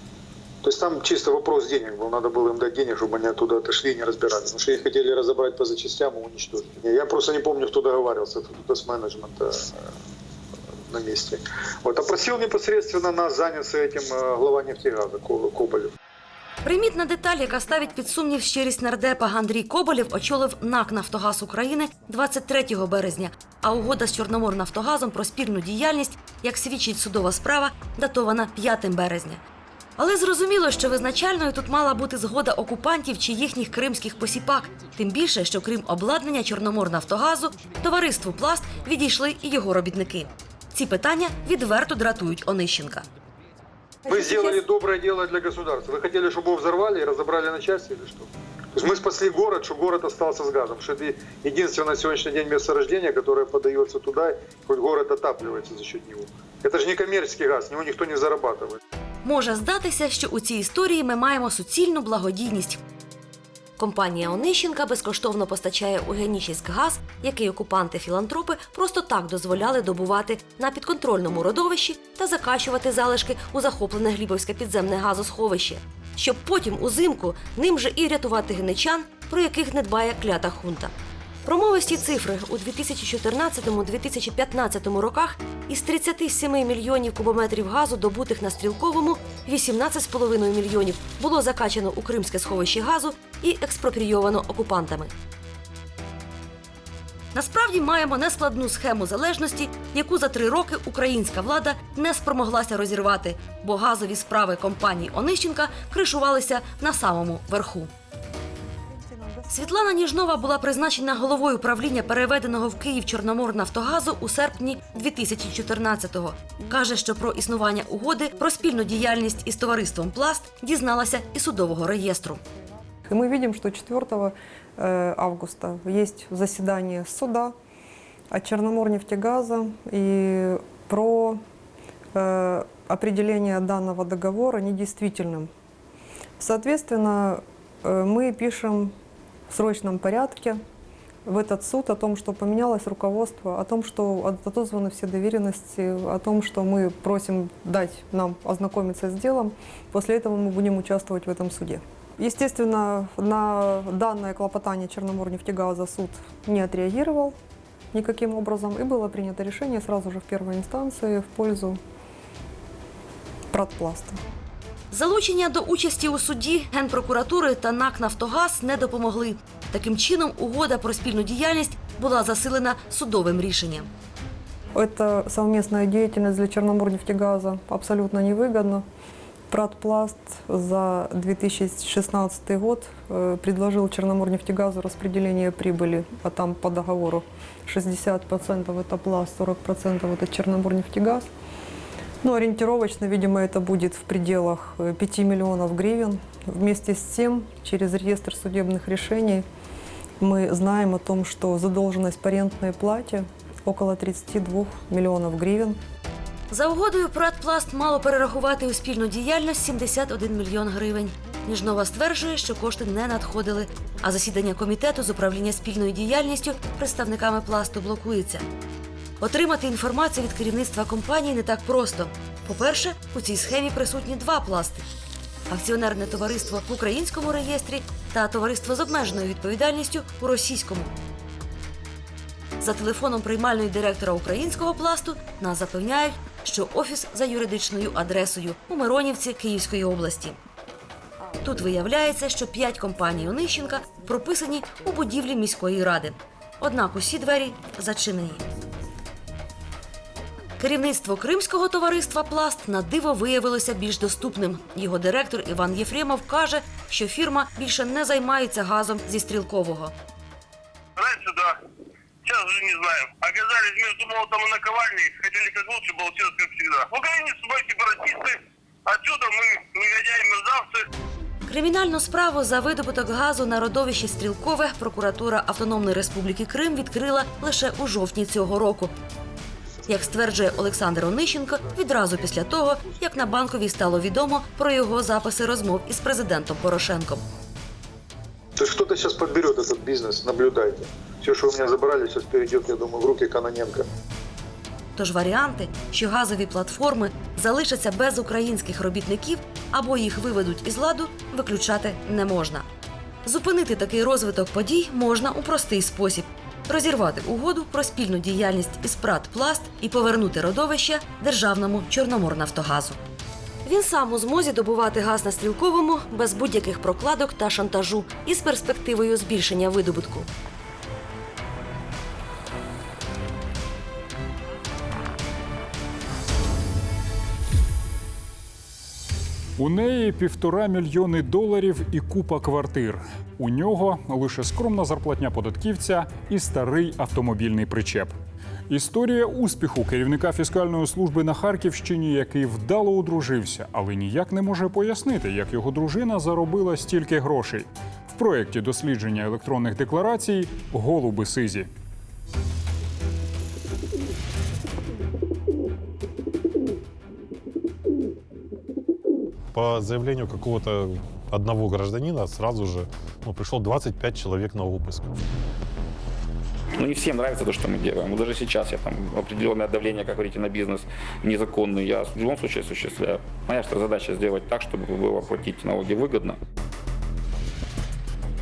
То есть там чисто вопрос денег был, надо было им дать денег, чтобы они оттуда отошли и не разбирались. Потому что их хотели разобрать по зачастям и уничтожить. Я просто не помню, кто договаривался, это кто-то с менеджмента э, на месте. Вот. А просил непосредственно нас заняться этим э, глава нефтегаза Коболев. Примітна деталь, яка ставить під сумнів щирість нардепа Андрій Коболєв, очолив НАК Нафтогаз України 23 березня. А угода з Чорноморнафтогазом про спільну діяльність, як свідчить судова справа, датована 5 березня. Але зрозуміло, що визначальною тут мала бути згода окупантів чи їхніх кримських посіпак. Тим більше, що крім обладнання Чорноморнафтогазу, товариству пласт відійшли і його робітники. Ці питання відверто дратують Онищенка. Вы зробили добре діло для государства. Ви хотіли, щоб его взорвали і розібрали на части или что? Тобто ми спасли город, что город остался з газом, что это единственное на сьогоднішній день місце месторождение, яке подається туди, хоч город отаплюється за счет него. Это же не коммерческий газ, него ніхто не зарабатывает. Може здатися, що у цій історії ми маємо суцільну благодійність. Компанія Онищенка безкоштовно постачає у Генічеськ газ, який окупанти-філантропи просто так дозволяли добувати на підконтрольному родовищі та закачувати залишки у захоплене глібовське підземне газосховище, щоб потім узимку ним же і рятувати генечан, про яких не дбає клята хунта. Промовисті цифри у 2014-2015 роках із 37 мільйонів кубометрів газу, добутих на стрілковому, 18,5 мільйонів було закачано у кримське сховище газу і експропрійовано окупантами. Насправді маємо нескладну схему залежності, яку за три роки українська влада не спромоглася розірвати, бо газові справи компанії Онищенка кришувалися на самому верху. Світлана Ніжнова була призначена головою управління переведеного в Київ Чорноморнафтогазу у серпні 2014-го. Каже, що про існування угоди про спільну діяльність із товариством Пласт дізналася і судового реєстру. Ми мы що 4 е, августа є засідання суда от Черноморнефтегаза и про е, определення даного договору недействительным. Соответственно, е, ми пишемо. В срочном порядке в этот суд о том, что поменялось руководство, о том, что отозваны все доверенности, о том, что мы просим дать нам ознакомиться с делом. После этого мы будем участвовать в этом суде. Естественно, на данное клопотание Черноморнефтегаза суд не отреагировал никаким образом, и было принято решение сразу же в первой инстанции в пользу Пратпласта. Залучення до участі у суді генпрокуратури та НАК Нафтогаз не допомогли. Таким чином, угода про спільну діяльність була засилена судовим рішенням. Эта совместная деятельность для Черноморнефтегаза абсолютно невыгодна. Пратпласт за 2016 год е, предложил Черноморнефтегазу распределение прибыли, а там по договору 60% это пласт, 40% это Черноморнефтегаз. Ну, ориентировочно, видимо, это будет в пределах э, 5 миллионов гривен. Вместе с тем, через реестр судебных решений мы знаем о том, что задолженность по рентной плате около 32 миллионов гривен. За угодою «Проатпласт» мало перерахувати у спільну діяльність 71 мільйон гривень. Ніжнова стверджує, що кошти не надходили. А засідання комітету з управління спільною діяльністю представниками пласту блокується. Отримати інформацію від керівництва компанії не так просто. По-перше, у цій схемі присутні два пласти: акціонерне товариство в українському реєстрі та товариство з обмеженою відповідальністю у російському. За телефоном приймальної директора українського пласту нас запевняють, що офіс за юридичною адресою у Миронівці Київської області. Тут виявляється, що п'ять компаній Онищенка прописані у будівлі міської ради. Однак усі двері зачинені. Керівництво Кримського товариства Пласт на диво виявилося більш доступним. Його директор Іван Єфремов каже, що фірма більше не займається газом зі стрілкового. Знаєте, не знаем. Оказались между молотом и наковальней, хотели как лучше, получилось как всегда. Украинцы, бойки, баратисты, отсюда мы негодяи, мерзавцы. Кримінальну справу за видобуток газу на родовищі Стрілкове прокуратура Автономної Республіки Крим відкрила лише у жовтні цього року. Як стверджує Олександр Онищенко, відразу після того, як на банковій стало відомо про його записи розмов із президентом Порошенком. То есть кто-то сейчас подберет этот бизнес, наблюдайте. Все, что у меня забрали, сейчас перейдет, я думаю, в руки Каноненко. Тож варіанти, що газові платформи залишаться без українських робітників або їх виведуть із ладу, виключати не можна. Зупинити такий розвиток подій можна у простий спосіб: розірвати угоду про спільну діяльність із прат пласт і повернути родовище державному Чорноморнафтогазу. Він сам у змозі добувати газ на стрілковому без будь-яких прокладок та шантажу із перспективою збільшення видобутку. У неї півтора мільйони доларів і купа квартир. У нього лише скромна зарплатня податківця і старий автомобільний причеп. Історія успіху керівника фіскальної служби на Харківщині, який вдало одружився, але ніяк не може пояснити, як його дружина заробила стільки грошей. В проєкті дослідження електронних декларацій голуби сизі. По заявлению какого-то одного гражданина сразу же ну, пришел 25 человек на обыск. Ну, не всем нравится то, что мы делаем. Вот даже сейчас я там определенное давление, как говорите, на бизнес незаконный, я в любом случае осуществляю. Моя задача сделать так, чтобы было платить налоги выгодно.